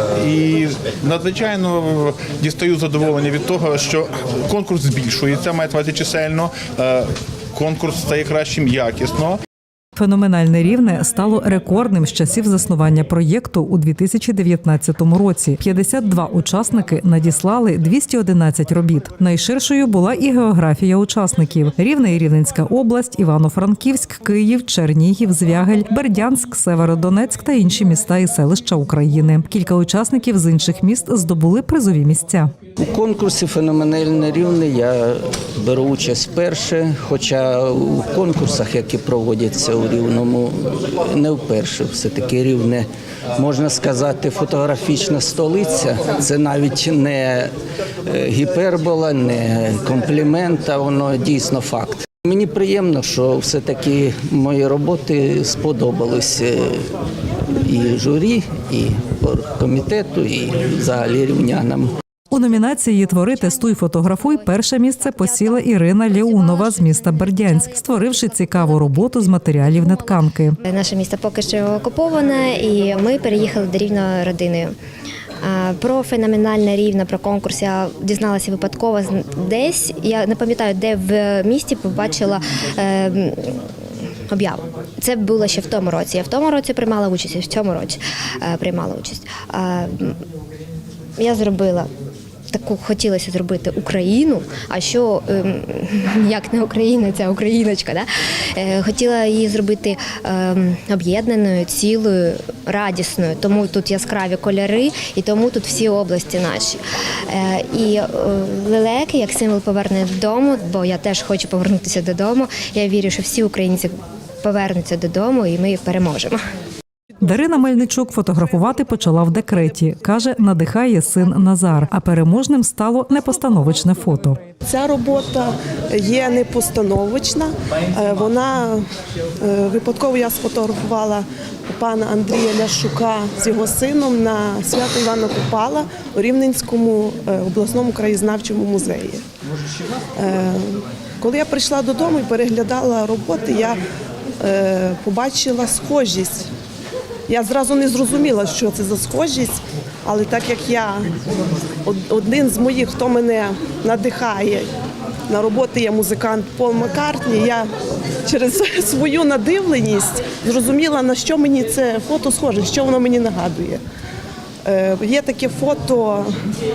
І надзвичайно дістаю задоволення від того, що конкурс збільшується, має чисельно. е, Конкурс стає кращим якісно. Феноменальне рівне стало рекордним з часів заснування проєкту у 2019 році. 52 учасники надіслали 211 робіт. Найширшою була і географія учасників: Рівне і Рівненська область, Івано-Франківськ, Київ, Чернігів, Звягель, Бердянськ, Северодонецьк та інші міста і селища України. Кілька учасників з інших міст здобули призові місця. У конкурсі феноменальне рівне я беру участь вперше, хоча у конкурсах, які проводяться у Рівному, не вперше. Все-таки рівне, можна сказати, фотографічна столиця. Це навіть не е, гіпербола, не комплімент, а воно дійсно факт. Мені приємно, що все-таки мої роботи сподобались е, і журі, і комітету, і взагалі рівнянам. У номінації Твори тестуй фотографуй перше місце посіла Ірина Леунова з міста Бердянськ, створивши цікаву роботу з матеріалів нетканки. Наше місто поки що окуповане, і ми переїхали до Рівного родиною. Про феноменальне рівно, про конкурс я дізналася випадково десь. Я не пам'ятаю, де в місті побачила. Е, Об'яву. Це було ще в тому році. Я в тому році приймала участь, і в цьому році е, приймала участь. Я зробила таку, хотілося зробити Україну. А що ем, як не Україна, ця Україночка, да? Е, хотіла її зробити ем, об'єднаною, цілою, радісною. Тому тут яскраві кольори, і тому тут всі області наші. Е, і е, лелеки як символ повернення додому, бо я теж хочу повернутися додому. Я вірю, що всі українці повернуться додому, і ми переможемо. Дарина Мельничук фотографувати почала в декреті. каже, надихає син Назар. А переможним стало непостановочне фото. Ця робота є непостановочна. Е, Вона е, випадково я сфотографувала пана Андрія Ляшука з його сином на свято Івана Купала у Рівненському е, обласному краєзнавчому музеї. Коли я прийшла додому і переглядала роботи, я побачила схожість. Я зразу не зрозуміла, що це за схожість, але так як я один з моїх, хто мене надихає на роботи, є музикант Пол Маккартні, я через свою надивленість зрозуміла, на що мені це фото схоже, що воно мені нагадує. Е, Є таке фото,